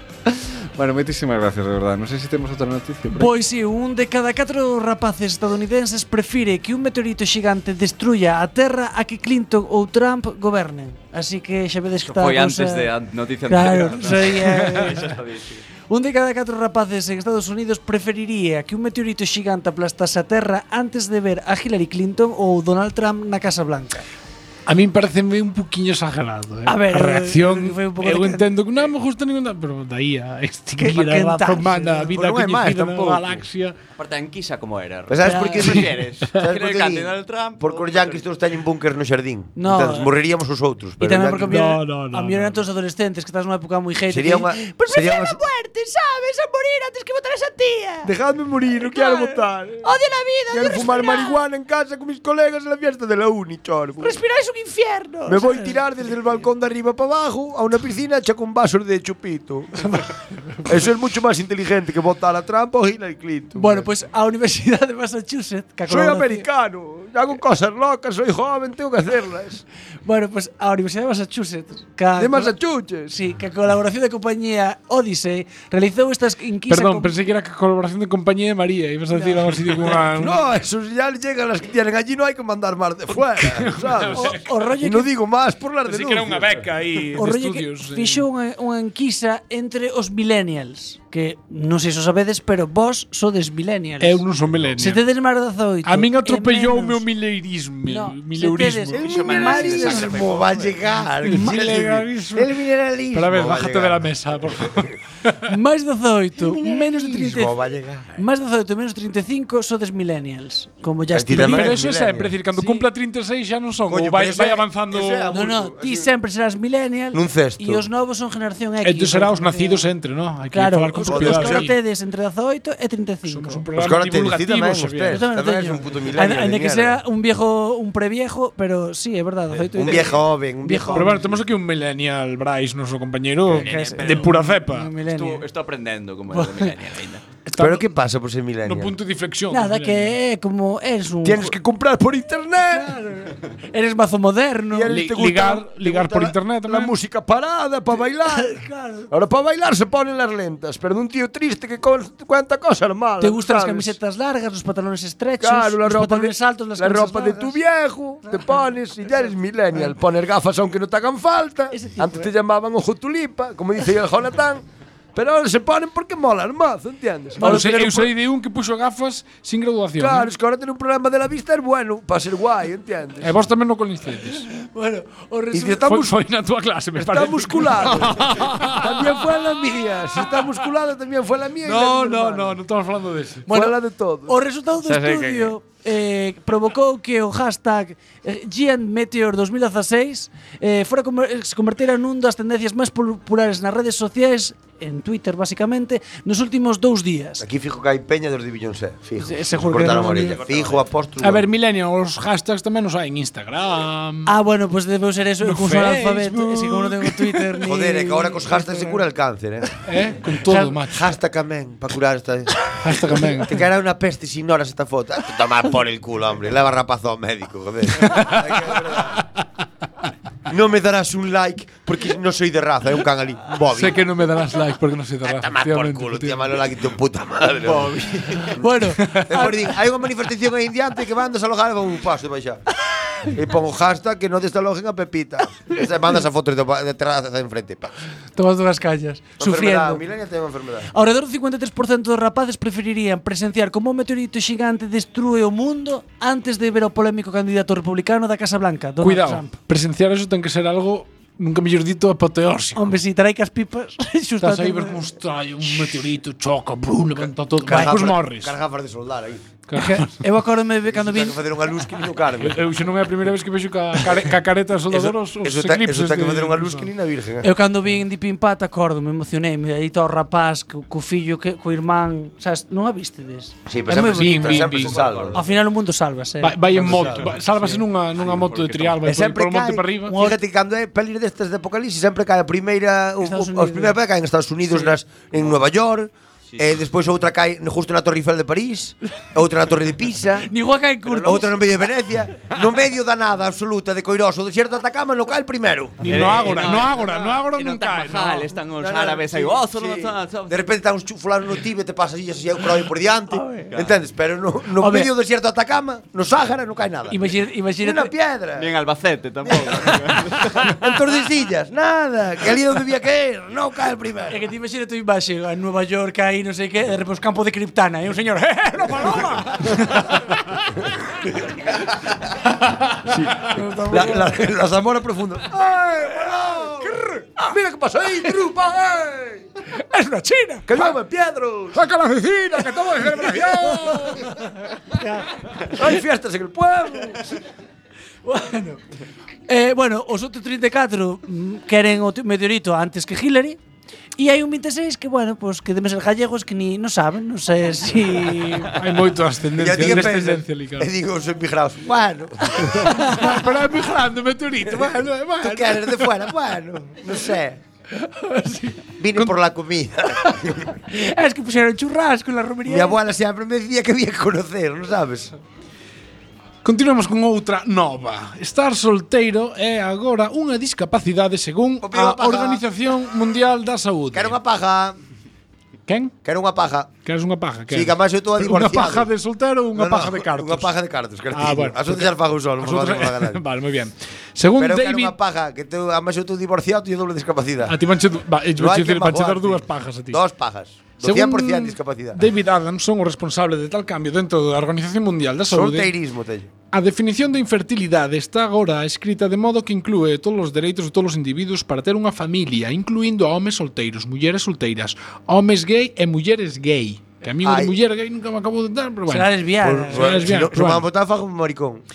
Bueno, moitísimas gracias, de verdad. Non sei se temos outra noticia. por aí. Pois si, un de cada catro rapaces estadounidenses prefire que un meteorito xigante destruya a Terra a que Clinton ou Trump gobernen. Así que xa vedes que está Foi a antes cousa- de a noticia Claro, anterior. soy, eh, Eso está dicido. Un de cada catro rapaces en Estados Unidos preferiría que un meteorito xigante aplastase a Terra antes de ver a Hillary Clinton ou Donald Trump na Casa Blanca. A mí me parece un poquillo exagerado. eh. A ver, a reacción. eh, foi un pouco Eu de- entendo que non me gusta ninguna. Pero daí a extinguir a Que raza quentarse, humana, a eh, vida pois non é máis coñecida na tampouco. galaxia. Por tanquisa como era. Pero Pues, sabes por que Claro. prefieres? Hillary Sabes por que Clinton, di? Donald Trump, Porque os ou- yanquis todos teñen búnker no xardín. No, Entonces, eh. morreríamos os outros. E pero tamén os porque a yanquis- mellor No, no, no, a mellor eran no. todos adolescentes que estás nunha época moi hate. Sería unha- Pois sería prefiero unha- a muerte, sabes? A morir antes que votar a esa tía. Dejadme morir, non quero votar. Odio la vida, Quero fumar marihuana en casa con mis colegas en la fiesta de la uni, choro. Respirar es un infierno. Me voy a tirar desde el balcón de arriba para abajo a una piscina hecha con vasos de chupito. Eso es mucho más inteligente que votar a Trump o Hillary Clinton. Bueno, pues a Universidad de Massachusetts, que a soy colaboración- americano, hago cosas locas, soy joven, tengo que hacerlas. Bueno, pues a Universidad de Massachusetts, que a- De Massachusetts. Sí, que a colaboración da compañía Odyssey realizou estas inquisas Perdón, pensei que era que colaboración de compañía de María. Ibas a decir algo así como una. No, esos ya llegan las que tienen allí, no hay que mandar más de fuera, ¿sabes? O- o rollo y no que- digo más por las Pensei denuncias. que era unha beca aí O de rollo que estudios. eh. fixou unha, unha enquisa entre os millennials Que non sei se o sabedes, pero vos sodes millennials Eu non son milenio. Se tedes máis de 18 A min e atropellou o meu menos- mileirismo. No, se Mileirismo. tedes- Fixo máis de Madre de sangre Dios, va a llegar. Mineralismo. El mineralismo. Pero a ver, va bájate de llegar. la mesa, por favor. Máis de 18, menos de Mineralismo va 35 a llegar. Máis de 18, menos de 35 sodes millennials Como ya Cantidad estive Pero Millennials. eso é sempre, é dicir, cando cumpla 36 xa non son, ou Coño, vai, pero ese- vai avanzando... ese é a- No, no, ti sempre serás millennial Nun cesto. E os novos son generación X Entón será os Generación- nacidos entre, non? Hai que Claro, falar con os os propiedade. que ahora aí. tedes entre 18 e 35 Somos un Os programa que ahora te decís divulgativo, tamén, Xavier. ustedes. Yo tamén lo Tamén teño. es un puto milenio. Ainda- ainda de que mierda. Eh, sea un viejo, un previejo, pero sí, es verdad. aceite Un de- viejo joven, un viejo Pero bueno, temos aquí un millennial Brais, noso compañeiro, Que es- de pura cepa. un milenio. Estou, estou aprendendo como era de millennial ainda. Pero que pasa por ser No milenio? punto de inflexión. do Nada, millennial. que é como eres un. Tienes que comprar por internet. Eres mazo moderno. Y a él Li- te gusta- ligar- te ligar gusta por la- internet La también. música parada para bailar. Ahora para bailar se ponen las lentas, pero de un tío triste que con- cuenta cosas malas. Te gustan las ¿sabes? camisetas largas, los pantalones estrechos, Claro, la los ropa, de, pantalones altos, las la camisas ropa de largas. tu viejo, te pones y ya eres millennial. Poner gafas aunque no te hagan falta. Ese tipo, Antes te ¿eh? llamaban ojo tulipa, como dice el Jonathan. Pero ahora se ponen porque molan mazo, ¿entiendes? Eu Ahora sei, tener eu un pro- sei de un que puxo gafas sin graduación. Claro. Claro, es que ahora tener un problema de la vista es bueno, para ser guay, ¿entiendes? E vos tamén non coincides. Bueno, o Y si resulta. está, Foi, mus- foi na túa clase, me está parece. musculado. también fue la mía. Si está musculado, también fue la mía. y la No, de mi no, hermano. no, non estamos falando dese. Fue Bueno, la de todos. O resultado do Xa sei que- estudio eh, provocou que o hashtag eh, Gian Meteor 2016 eh, fora comer, se convertera nun das tendencias máis populares nas redes sociais en Twitter, basicamente, nos últimos dous días. Aquí fijo que hay peña de los de Beyoncé, fijo. Se- seguro Cortaron que no, no, orella. no. Fijo, apóstolo. A ver, Milenio, os hashtags tamén os hai en Instagram. Ah, bueno, pues debeu ser eso. No Eu como son alfabeto, Facebook. es que como non tengo Twitter ni... Joder, é que ahora cos hashtags se cura el cáncer, eh. Eh, con todo, macho. Hashtag amén, para curar esta... Hashtag amén. Te caerá una peste si ignoras esta foto. Ah, te Toma por el culo, hombre. Leva rapazo al médico, joder. Es que es verdad. Ah, No me darás un like porque no soy de raza, es un canalí. Bobby. Sé que no me darás like porque no soy de Ah, raza. Toma por efectivamente, culo, efectivamente. tía, malo like tu puta madre. Bobby. Bueno, Despois din, hai unha manifestación aí en diante que van desalojar e van un paso e baixar. e pon hashtag que non desalojen a Pepita. E se mandas a foto de, de terraza de enfrente. Pa. Tomando unhas callas, Enfermedad, sufriendo. o Millennial ten unha enfermedad. Alrededor do 53% dos rapaces preferirían presenciar como un meteorito xigante destrúe o mundo antes de ver o polémico candidato republicano da Casa Blanca, Donald Cuidado, Trump. presenciar eso ten que ser algo nunca mellor dito apoteósico. Hombre, si trae cas pipas, xusto Estás aí a ver tempo. como estalla un meteorito, choca, brum, levanta todo. Vai, Cargafas- cos morris. Cargafas de soldar aí. Eu acordome de cando Ten vin que facer unha luz que nin o Carmen. Eu xa non é a primeira vez que vexo ca, care- ca careta de soldador os, os eso, ta, eclipses. eso ten que de- facer unha luz que nin a virgen. Eh. Eu cando vin Deep Impact acordo, me emocionei, me aí todo o rapaz, co, co fillo, que, co irmán, sabes, non a vistedes? Sí, É pero sempre, moi bonito. sempre, Vin, sempre vin, se vin. salva. Ao final o mundo salvase. Vai, eh. vai en moto, va- sálvase nunha, nunha moto de trial, vai E sempre por, por monte cae- para arriba. Fíjate que cando é eh, pelis destas de apocalipsis sempre cae a primeira, o, o, Estados os Unidos. primeiros caen en Estados Unidos nas en Nova York, e despois outra cae justo na Torre Eiffel de París, outra na Torre de Pisa. Ni guaca en curto. Outra no medio de Venecia, no medio da nada absoluta de Coiroso, o deserto de Atacama, no cae el primero. Ni no agora, no agora, no E agora no non Taj cae. no. Mahal están os No, no, árabes aí. sí, "Oh, solo sí. na- solo- De repente está un chu- fulano no Tíbet, te pasa así, así, un croio por diante. Entendes? Pero no, no Home. medio do deserto de Atacama, no Sáhara, no cae nada. Imagina- Ni una Imagínate, piedra. Ni en Albacete tampouco. En Tordesillas, nada. Que ali onde debía caer, non cae el É primero. que te imaxina tú imaxe a Nueva York aí, non sei que, de repente os campos de Criptana, e un señor, "Eh, eh, no paloma!" La, la, la Zamora profunda. ¡Ay, parao! Ah, ¡Mira que pasó ahí, trupa! ¡Ay! es unha china. ¡Que llueve, Piedros! Saca la vecina, que todo es celebración. ¡Hay fiestas en el pueblo! Bueno. Eh, bueno, os outros 34 mm, queren o t- meteorito antes que Hillary. E hai un 26 que, bueno, pues, que deben ser gallegos que ni non saben, non sei se... Si... Hai moito E ascendencia, a ti que pensas? descendencia ali, E claro. digo, os emigrados, bueno, Pero é moi grande o meteorito, bueno, eh, é tú bueno. que eres de fuera, bueno, non sé. Vine por la comida. es que puxeron churrasco en la romería. Mi abuela sempre me decía que había que conocer, non sabes? Continuamos con outra nova. Estar solteiro é agora unha discapacidade según O piba a paga. Organización Mundial da Saúde. Quero unha paja, Quen? quero unha paja. Queres unha paja? Sí, que además eu estou a Unha divorciado. paja de soltero ou unha No, no, paja de cartos? Unha paja de cartos, cartiño. Ah, bueno. As outras xa fago solo, As non fago outras- paga nada. Vale, moi bien. Según Pero eu quero David... unha paja, que teu, además eu estou divorciado e doble discapacidade. A ti manche, du- va, eh, Non manche, hai que manche dar magoarte. dúas pajas a ti. Dos pajas. Do 100% discapacidade. David Adamson, o responsable de tal cambio dentro da Organización Mundial da Saúde, Solteirismo, teño. A definición de infertilidade está agora escrita de modo que inclúe todos os dereitos de todos os individuos para ter unha familia, incluindo a homes solteiros, mulleres solteiras, homes gay e mulleres gay. Que a mí unha Ai. muller gay nunca me acabo de dar, pero bueno. Será lesbiana. Por- por- Por, eres Se bien, non se Juan. me van botar, fago un maricón.